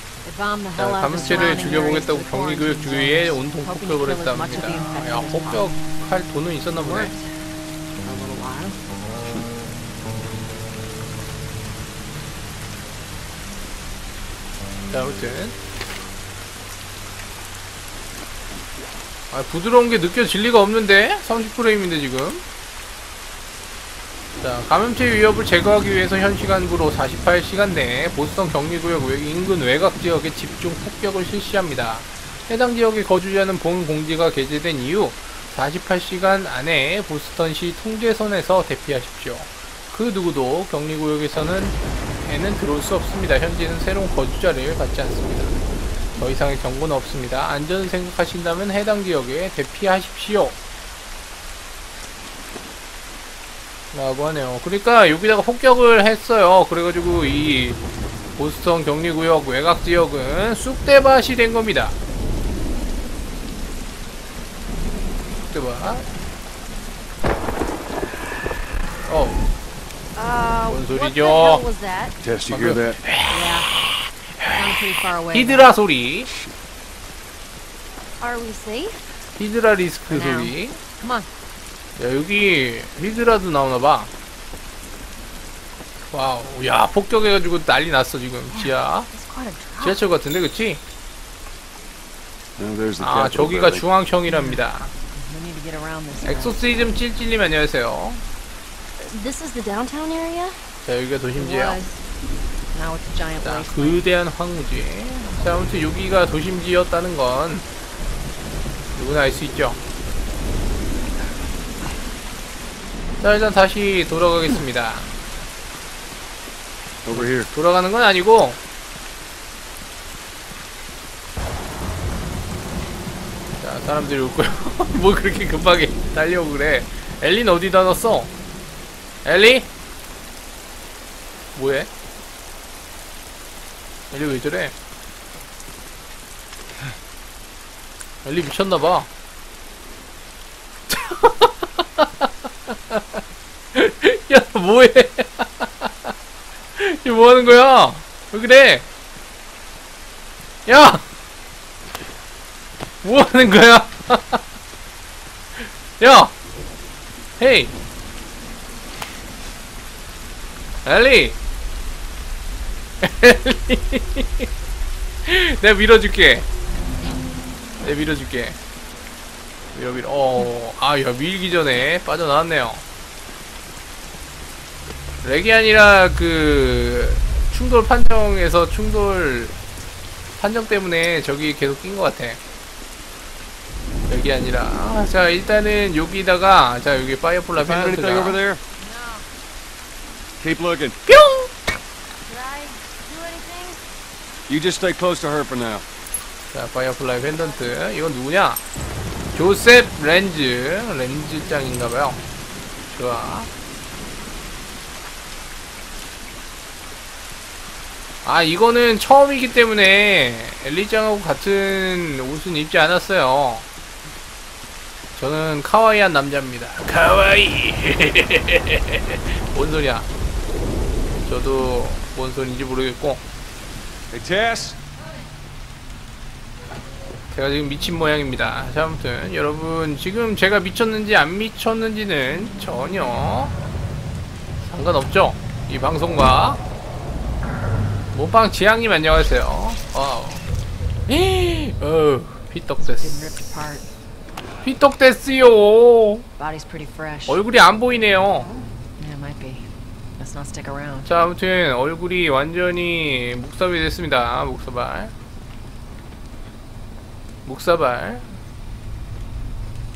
자, areas 죽여보겠다고 quarantine 주위에 온통 폭격을 했답니다. 야. 폭격할 돈은 있었나 보네. 자, 아무튼. 아, 부드러운 게 느껴질 리가 없는데? 30프레임인데, 지금. 자, 감염체 위협을 제거하기 위해서 현 시간부로 48시간 내에 보스턴 격리구역 외- 인근 외곽 지역에 집중 폭격을 실시합니다. 해당 지역에 거주자는 본 공지가 게재된 이후 48시간 안에 보스턴시 통제선에서 대피하십시오. 그 누구도 격리구역에서는 에는 들어올 수 없습니다. 현재는 새로운 거주자를 받지 않습니다. 더 이상의 경고는 없습니다. 안전을 생각하신다면 해당 지역에 대피하십시오. 라고 하네요. 그러니까 여기다가 폭격을 했어요. 그래가지고 이 보스턴 격리구역 외곽 지역은 쑥대밭이 된 겁니다. 쑥대밭. 어, Uh, 뭔 소리죠? was 히드라 소리. Are we safe? 히드라 리스크. 소리. Come on. 야, 여기 히드라도 나오나봐. 와우. 야, 폭격해가지고 난리 났어, 지금. 지하. It's quite a drop. 지하철 같은데, 그치? 아, 저기가. 중앙청이랍니다. We need to get around this. now. 엑소시즘 찔찔님 안녕하세요. This is the downtown area? 자, 여기가 도심지예요. 자. 거대한 황무지. 자, 아무튼 여기가 도심지였다는 건 누구나 알 수 있죠. 자, 일단 다시 돌아가겠습니다. Over here. 돌아가는 건 아니고 자 사람들이 올 거야 뭐 그렇게 급하게 달려오고 그래 엘린 어디다 넣었어 엘리 뭐해 엘리 왜 저래 엘리 미쳤나봐 야 뭐해 이 뭐 하는 거야? 왜 그래? 야! 뭐 하는 거야? 야! 헤이! 엘리! 엘리! 내가 밀어줄게. 내가 밀어줄게. 밀어, 밀어. 어, 아, 야, 밀기 전에 빠져나왔네요. 렉이 아니라 그 충돌 판정에서 충돌 판정 때문에 저기 계속 낀 것 같아. 렉이 아니라 아, 자 일단은 여기다가 자 여기? Keep looking. 뿅! Did I do anything? You just stay close to her for now. 자 파이어플라이 펜던트 이건 누구냐? 조셉 렌즈 렌즈짱인가봐요. 좋아. 아 이거는 처음이기 때문에 엘리짱하고 같은 옷은 입지 않았어요. 저는 카와이한 남자입니다. 카와이. 뭔 소리야? 저도 뭔 소리인지 모르겠고 Hey, Tess. 제가 지금 미친 모양입니다. 자, 아무튼 여러분 지금 제가 미쳤는지 안 미쳤는지는 전혀 상관없죠. 이 방송과 모방 지향님 안녕하세요. 와우. 어, 피떡 Been 됐어. ripped apart. 피떡 됐어요. Body's pretty fresh. 얼굴이 안 보이네요. Yeah, it might be. Let's 자, 아무튼 얼굴이 완전히 묵사발이 됐습니다. 묵사발. 묵사발.